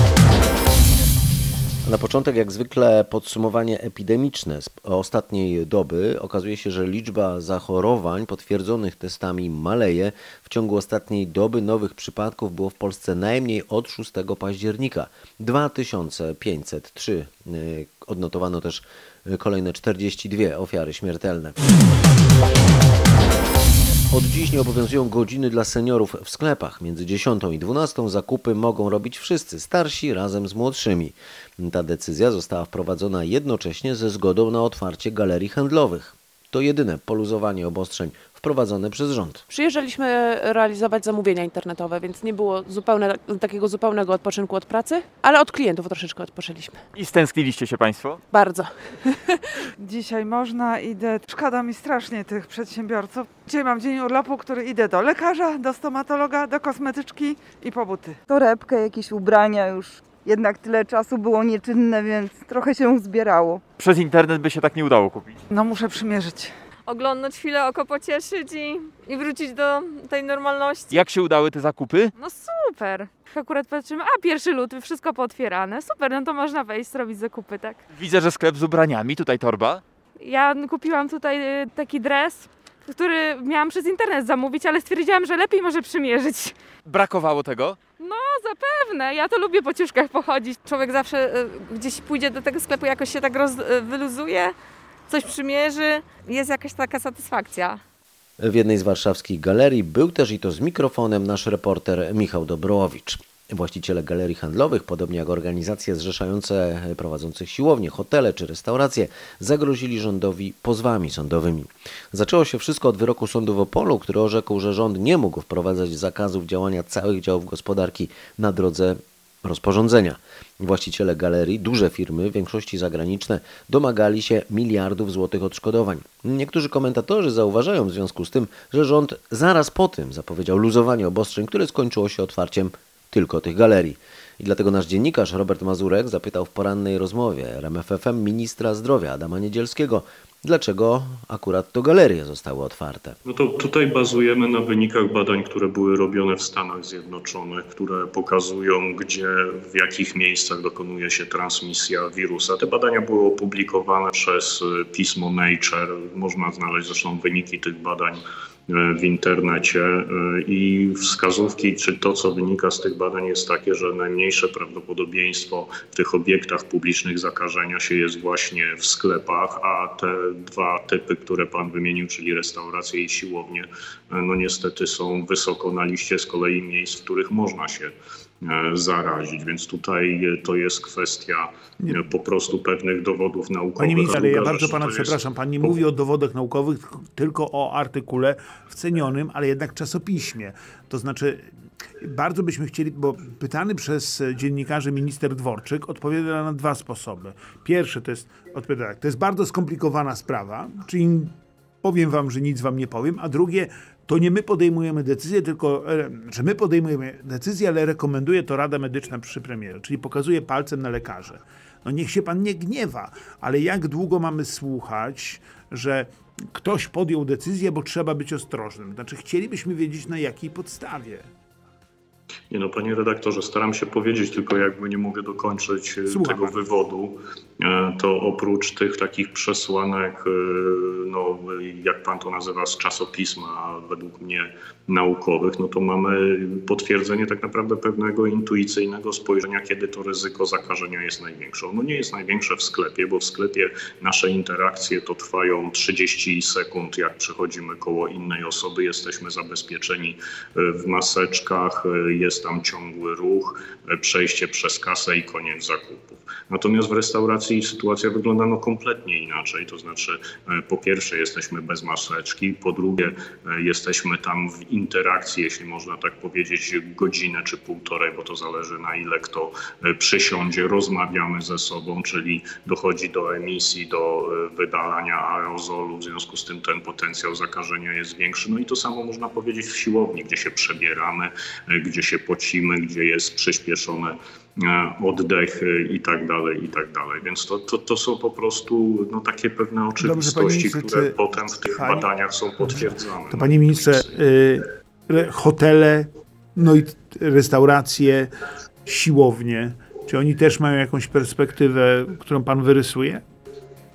Na początek, jak zwykle, podsumowanie epidemiczne z ostatniej doby. Okazuje się, że liczba zachorowań potwierdzonych testami maleje. W ciągu ostatniej doby nowych przypadków było w Polsce najmniej od 6 października 2503. Y, Odnotowano też y, kolejne 42 ofiary śmiertelne. Od dziś nie obowiązują godziny dla seniorów w sklepach. Między 10 i 12 zakupy mogą robić wszyscy, starsi razem z młodszymi. Ta decyzja została wprowadzona jednocześnie ze zgodą na otwarcie galerii handlowych. To jedyne poluzowanie obostrzeń wprowadzone przez rząd. Przyjeżdżaliśmy realizować zamówienia internetowe, więc nie było zupełne, takiego zupełnego odpoczynku od pracy, ale od klientów troszeczkę odpoczęliśmy. I stęskniliście się Państwo? Bardzo. Dzisiaj można, idę. Szkoda mi strasznie tych przedsiębiorców. Dzisiaj mam dzień urlopu, który idę do lekarza, do stomatologa, do kosmetyczki i po buty. torebkę, jakieś ubrania już. Jednak tyle czasu było nieczynne, więc trochę się zbierało. Przez internet by się tak nie udało kupić. No muszę przymierzyć. Oglądnąć chwilę, oko pocieszyć i, i wrócić do tej normalności. Jak się udały te zakupy? No super. Akurat patrzymy, a pierwszy luty, wszystko pootwierane. Super, no to można wejść, zrobić zakupy, tak. Widzę, że sklep z ubraniami, tutaj torba. Ja kupiłam tutaj y, taki dres, który miałam przez internet zamówić, ale stwierdziłam, że lepiej może przymierzyć. Brakowało tego? No zapewne, ja to lubię po ciuszkach pochodzić. Człowiek zawsze y, gdzieś pójdzie do tego sklepu, jakoś się tak roz, y, wyluzuje, coś przymierzy, jest jakaś taka satysfakcja. W jednej z warszawskich galerii był też i to z mikrofonem nasz reporter Michał Dobrołowicz. Właściciele galerii handlowych, podobnie jak organizacje zrzeszające prowadzących siłownie, hotele czy restauracje, zagrozili rządowi pozwami sądowymi. Zaczęło się wszystko od wyroku sądu w Opolu, który orzekł, że rząd nie mógł wprowadzać zakazów działania całych działów gospodarki na drodze rozporządzenia. Właściciele galerii, duże firmy, w większości zagraniczne, domagali się miliardów złotych odszkodowań. Niektórzy komentatorzy zauważają w związku z tym, że rząd zaraz po tym zapowiedział luzowanie obostrzeń, które skończyło się otwarciem tylko tych galerii. I dlatego nasz dziennikarz Robert Mazurek zapytał w porannej rozmowie RMFFM ministra zdrowia Adama Niedzielskiego, dlaczego akurat to galerie zostały otwarte. No to tutaj bazujemy na wynikach badań, które były robione w Stanach Zjednoczonych, które pokazują, gdzie, w jakich miejscach dokonuje się transmisja wirusa. Te badania były opublikowane przez y, pismo Nature. Można znaleźć zresztą wyniki tych badań w internecie y, i wskazówki, czy to, co wynika z tych badań jest takie, że najmniejsze prawdopodobieństwo w tych obiektach publicznych zakażenia się jest właśnie w sklepach, a te dwa typy, które pan wymienił, czyli restauracje i siłownie, no niestety są wysoko na liście z kolei miejsc, w których można się e, zarazić, więc tutaj e, to jest kwestia e, po prostu pewnych dowodów naukowych. Panie ministrze, ale ja bardzo pana to jest- przepraszam, pan nie mówi o dowodach naukowych, tylko o artykule w cenionym, ale jednak czasopiśmie. To znaczy, bardzo byśmy chcieli, bo pytany przez dziennikarzy minister Dworczyk odpowiada na dwa sposoby. Pierwszy to jest, odpowiada tak, to jest bardzo skomplikowana sprawa, czyli powiem wam, że nic wam nie powiem, a drugie, to nie my podejmujemy decyzję, tylko, że my podejmujemy decyzję, ale rekomenduje to Rada Medyczna przy premierze, czyli pokazuje palcem na lekarzy. No niech się pan nie gniewa, ale jak długo mamy słuchać, że ktoś podjął decyzję, bo trzeba być ostrożnym? Znaczy, chcielibyśmy wiedzieć na jakiej podstawie. Nie no, panie redaktorze, staram się powiedzieć, tylko jakby nie mogę dokończyć e, Słucham tego wywodu, e, to oprócz tych takich przesłanek, e, no jak pan to nazywa, z czasopisma, według mnie naukowych, no to mamy potwierdzenie tak naprawdę pewnego intuicyjnego spojrzenia, kiedy to ryzyko zakażenia jest największe. Ono nie jest największe w sklepie, bo w sklepie nasze interakcje to trwają 30 sekund, jak przechodzimy koło innej osoby, jesteśmy zabezpieczeni w maseczkach, jest tam ciągły ruch, e, przejście przez kasę i koniec zakupów. Natomiast w restauracji sytuacja wygląda no kompletnie inaczej, to znaczy e, po pierwsze jesteśmy bez maseczki, po drugie e, jesteśmy tam w interakcji, jeśli można tak powiedzieć, godzinę czy półtorej, bo to zależy na ile kto przysiądzie, rozmawiamy ze sobą, czyli dochodzi do emisji, do wydalania aerozolu, w związku z tym ten potencjał zakażenia jest większy. No i to samo można powiedzieć w siłowni, gdzie się przebieramy, gdzie się pocimy, gdzie jest przyspieszony e, oddech e, i tak dalej, i tak dalej. Więc to, to, to są po prostu no, takie pewne oczywistości, ministrze, które czy- potem w tych Pani- badaniach są potwierdzane. To panie ministrze, y, re- hotele, no i restauracje, siłownie, czy oni też mają jakąś perspektywę, którą pan wyrysuje?